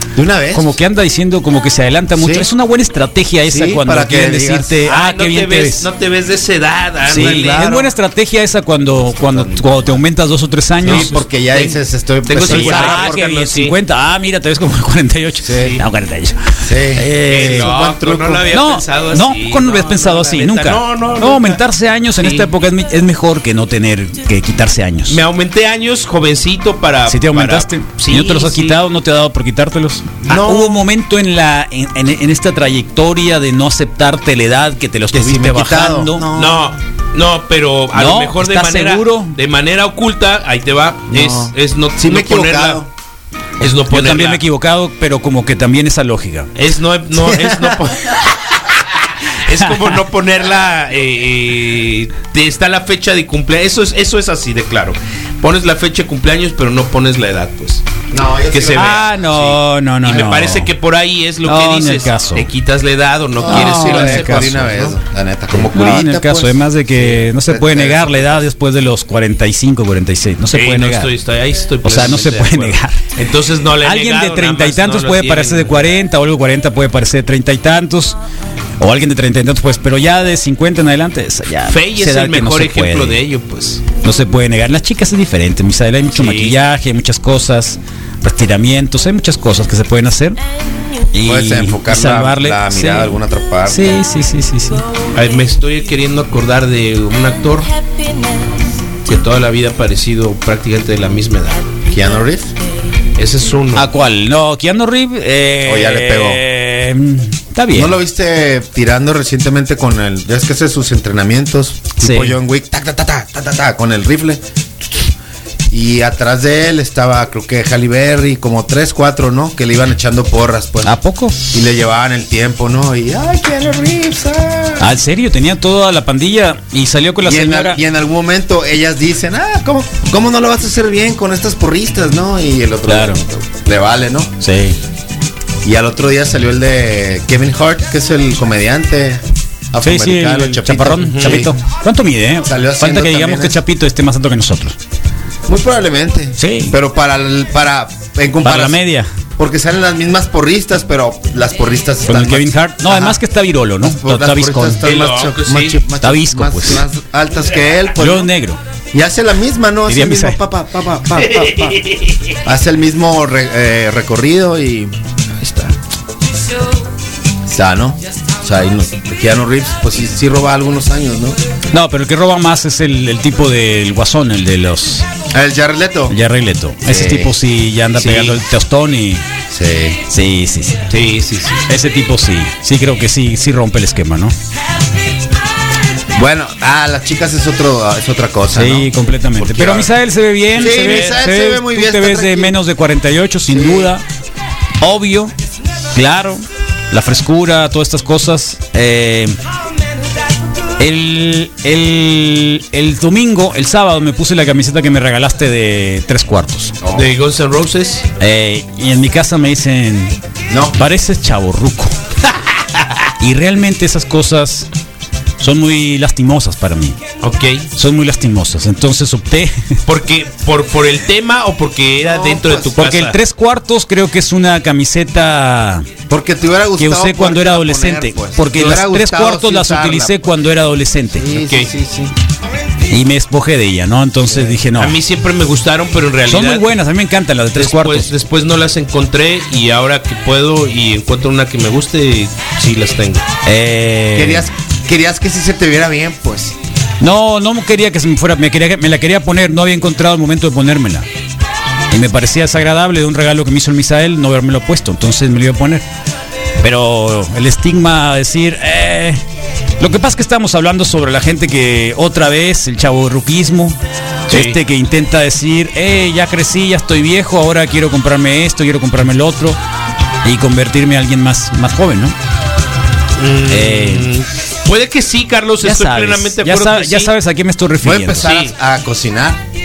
De una vez. Como que anda diciendo, como que se adelanta mucho. Sí. Es una buena estrategia esa Sí, cuando para que quieren digas, decirte, ah, no qué bien te te ves. No te ves de esa edad. Sí, ándale. es buena estrategia esa cuando, cuando, cuando te aumentas dos o tres años. Sí, porque ya Ten- dices, estoy tengo pues, 50. igual. ah, qué Carlos, bien, sí. 50. Ah, mira, te ves como de 48. Sí. No, 48. Sí. Eh, Qué es un buen loco, truco. no lo había No, pensado así. no, no habías pensado la así, neta, nunca. No, no, nunca. aumentarse años en Sí. esta época es, me- es mejor que no tener que quitarse años. Me aumenté años jovencito para. Si te aumentaste, para- si no te los has sí. quitado, no te ha dado por quitártelos. No. Ah, no. Hubo un momento en la en, en- en esta trayectoria de no aceptarte la edad que te los Que si estuviste me he quitado, bajando. no. No, no, pero a No, lo mejor de ¿estás manera seguro? de manera oculta, ahí te va, No. es es no, Sí no me he equivocado. es no Yo ponerla. también me he equivocado, pero como que también esa lógica. Es no no es no pon- Es como no ponerla. eh, eh, te- está la fecha de cumpleaños. Eso es, eso es así de claro. Pones la fecha de cumpleaños, pero no pones la edad, pues. No, yo Que sí se lo- vea. Ah, no, no, no, Y me no. parece que por ahí es lo No, ni que al dices. caso. Te quitas la edad o no No, quieres sí ir lo a ni al acepto Ah, ese caso, de una vez. ¿no? La neta, como No, curita, en el caso, pues. además de que no se Sí, puede te- negar te- la edad después de los 45, 46, no se Sí, puede no negar. estoy- estoy- ahí estoy O sea, no se plenamente de puede acuerdo. negar. Entonces no le he alguien negado, de nada treinta y más no tantos lo puede tienen. parecer de 40, o algo 40 puede parecer de treinta y tantos, o alguien de treinta y tantos, pues, pero ya de 50 en adelante, esa ya. Fey esa es edad el que no mejor se ejemplo puede, de ello, pues. No se puede negar. Las chicas es diferente, Misael, hay mucho Sí. maquillaje, hay muchas cosas, retiramientos, hay muchas cosas que se pueden hacer. Y, Puedes enfocar y la- salvarle. la Sí. mirada a alguna otra parte. Sí, sí, sí, sí, sí. Ay, me estoy queriendo acordar de un actor que toda la vida ha parecido prácticamente de la misma edad. Keanu Reeves. Ese es uno. ¿A cuál? No, Keanu Reeves. Eh, O Oh, ya le pegó. eh, está bien. ¿No lo viste tirando recientemente con el. Ya es que hace sus entrenamientos. Tipo Sí. John Wick. tac, tac, tac, tac, tac, tac, tac, con el rifle. Y atrás de él estaba, creo que Halle Berry, como tres, cuatro, ¿no? Que le iban echando porras, pues. ¿A poco? Y le llevaban el tiempo, ¿no? Y. ¡Ay, Keanu Reeves! ah". Ah, ¿en serio? Tenía toda la pandilla y salió con la y, en, señora. al- y en algún momento ellas dicen, ah, ¿cómo, ¿cómo no lo vas a hacer bien con estas porristas, no? Y el otro Claro. le vale, ¿no? Sí. Y al otro día salió el de Kevin Hart, que es el comediante Sí, sí, el, afroamericano, chapito. chaparrón, Sí. Chapito. ¿Cuánto mide, eh? Salió Falta haciendo que digamos también Pues que eso. Chapito esté más alto que nosotros. Muy probablemente. Sí. Pero para el- para en comparación- Para la media. Porque salen las mismas porristas, pero las porristas Con el más- Kevin Hart. No, Ajá. además que está virolo, ¿no? Las por- Está las viscón. porristas Qué están más, loco, cha- sí. más chi- más- Está visco, más- pues. más altas que él. pues, Yo ¿no? negro. Y hace la misma, ¿no? Hace Diría el mismo, Misael. pa, pa, pa, pa, pa, pa, pa. Hace el mismo re- eh, recorrido y. Ahí está. Está, ¿no? O sea, ahí no- Keanu Reeves, pues sí, sí roba algunos años, ¿no? No, pero el que roba más es el, el tipo del guasón, el de los El Jared Leto. Jerry Leto. Ese Sí. tipo sí ya anda Sí. pegando el tostón y. Sí. Sí, sí, sí. Sí, sí, sí. Ese tipo sí. Sí, creo que sí, sí rompe el esquema, ¿no? Bueno, ah, las chicas es otro, es otra cosa. Sí, ¿no? completamente. Porque Pero ahora- Misael se ve bien. Sí, Misael se ve muy tú bien, Te está ves de tranquilo. menos de 48, sin duda. Obvio, claro. la frescura, todas estas cosas. Eh, el, el- el domingo, el sábado, me puse la camiseta que me regalaste de tres cuartos. De Guns N' Roses. Eh, y en mi casa me dicen, no, pareces chaborruco. y realmente esas cosas son muy lastimosas para mí. Ok. Son muy lastimosas. Entonces opté. Porque, por, por el tema o porque era dentro de tu pues, Porque casa. el tres cuartos creo que es una camiseta Porque te hubiera que gustado. usé cuando era adolescente. pues? Porque las tres cuartos las utilicé cuando era adolescente. Sí, sí, sí, pues. sí. Y me despojé de ella, ¿no? Entonces dije, no. A mí siempre me gustaron, pero en realidad. son muy buenas, a mí me encantan las de tres después, cuartos. Después no las encontré y ahora que puedo y encuentro una que me guste, sí las tengo. Eh, Querías, querías que sí se te viera bien, pues. No, no me quería que se me fuera, me, quería, que- me la quería poner, no había encontrado el momento de ponérmela. Y me parecía desagradable de un regalo que me hizo el Misael no haberme lo puesto, entonces me lo iba a poner. Pero el estigma de decir, eh, lo que pasa es que estamos hablando sobre la gente que otra vez, el chavo Sí. este que intenta decir, eh, ya crecí, ya estoy viejo, ahora quiero comprarme esto, quiero comprarme el otro, y convertirme en alguien más, más joven, ¿no? Eh, Puede que sí, Carlos, ya estoy sabes, plenamente de ya, acuerdo. sa- que ya sí. sabes a qué me estoy Voy a refiriendo. empezar Sí. a, a cocinar.